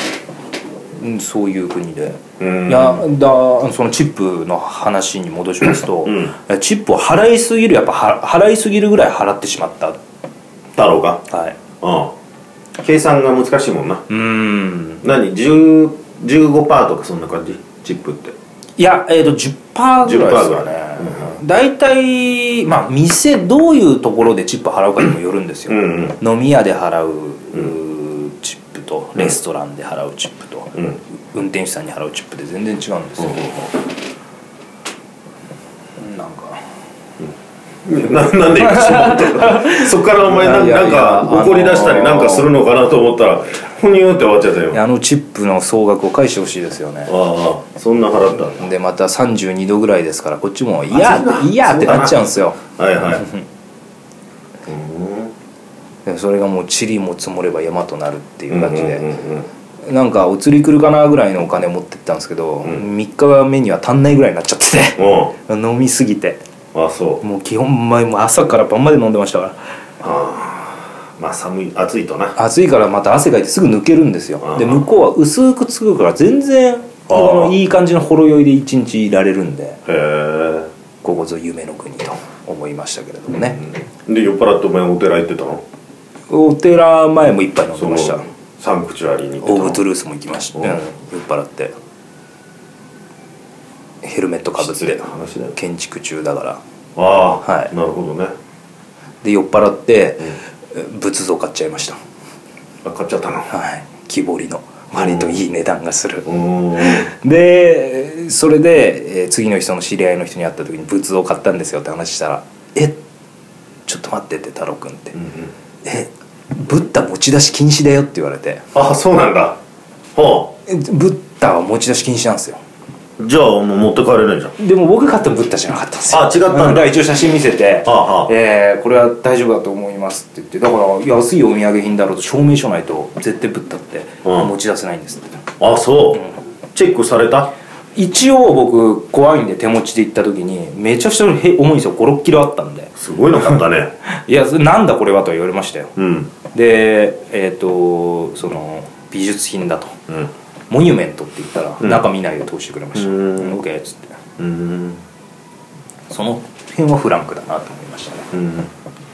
そういう国でうんいやだそのチップの話に戻しますと、んチップを払いすぎるやっぱは払いすぎるぐらい払ってしまっただろうがはいうん計算が難しいもんなうん何10 15%とかそんな感じチップっていや、えー、と10%ぐらいです10%かぐねらい大体、まあ、店どういうところでチップ払うかにもよるんですよ、うん飲み屋で払う、うーチップとレストランで払うチップと、うん運転手さんに払うチップで全然違うんですよ、なんかななんで今しまった そっからお前なんいやいやなんか怒り出したりなんかするのかなと思ったらふにゅーって終わっちゃったよいやあのチップの総額を返してほしいですよねああそんな払ったんでまた32度ぐらいですからこっちも「いや」って「いや」ってなっちゃうんですよだはいはいでそれがもう塵も積もれば山となるっていううんうん感じで、うんうんなんかお釣り来るかなぐらいのお金持ってったんですけど、3日目には足んないぐらいになっちゃってて う飲みすぎてんあそうもう基本前もう朝から晩まで飲んでましたからまあ寒い暑いとな暑いからまた汗かいてすぐ抜けるんですよあで向こうは薄くつくから全然このいい感じのほろ酔いで一日いられるんでへえここぞ夢の国と思いましたけれどもね、で酔っ払ってお前お寺行ってたのお寺前も一杯飲んでましたサンクチュアリに行オーっブてたトのゥルースも行きました、おうん酔っ払ってヘルメットかぶっ失礼てな話だよ建築中だからああ、はいなるほどねで酔っ払って、え仏像買っちゃいましたあ買っちゃったのはい木彫りの割といい値段がするう、んでそれで、えー次の日その知り合いの人に会った時に仏像を買ったんですよって話したら「えちょっと待って」って太郎君って「えブッダ持ち出し禁止だよ」って言われてあそうなんだほえブッダは持ち出し禁止なんですようじゃあもう持って帰れないじゃんでも僕買ったブッダじゃなかったんですよあ違ったんだだから一応写真見せてああああえーこれは大丈夫だと思います」って言ってだから安いお土産品だろうと証明書ないと絶対ブッダってうん持ち出せないんですって、あそう、チェックされた一応僕怖いんで手持ちで行った時にめちゃくちゃへ重いんですよ5 6キロあったんですごいの買ったね「いやそれなんだこれは」とは言われましたようんでえっ、とその美術品だとうんモニュメントって言ったら中見ないで通してくれました「ううんん OK」っつってうんその辺はフランクだなと思いましたねうん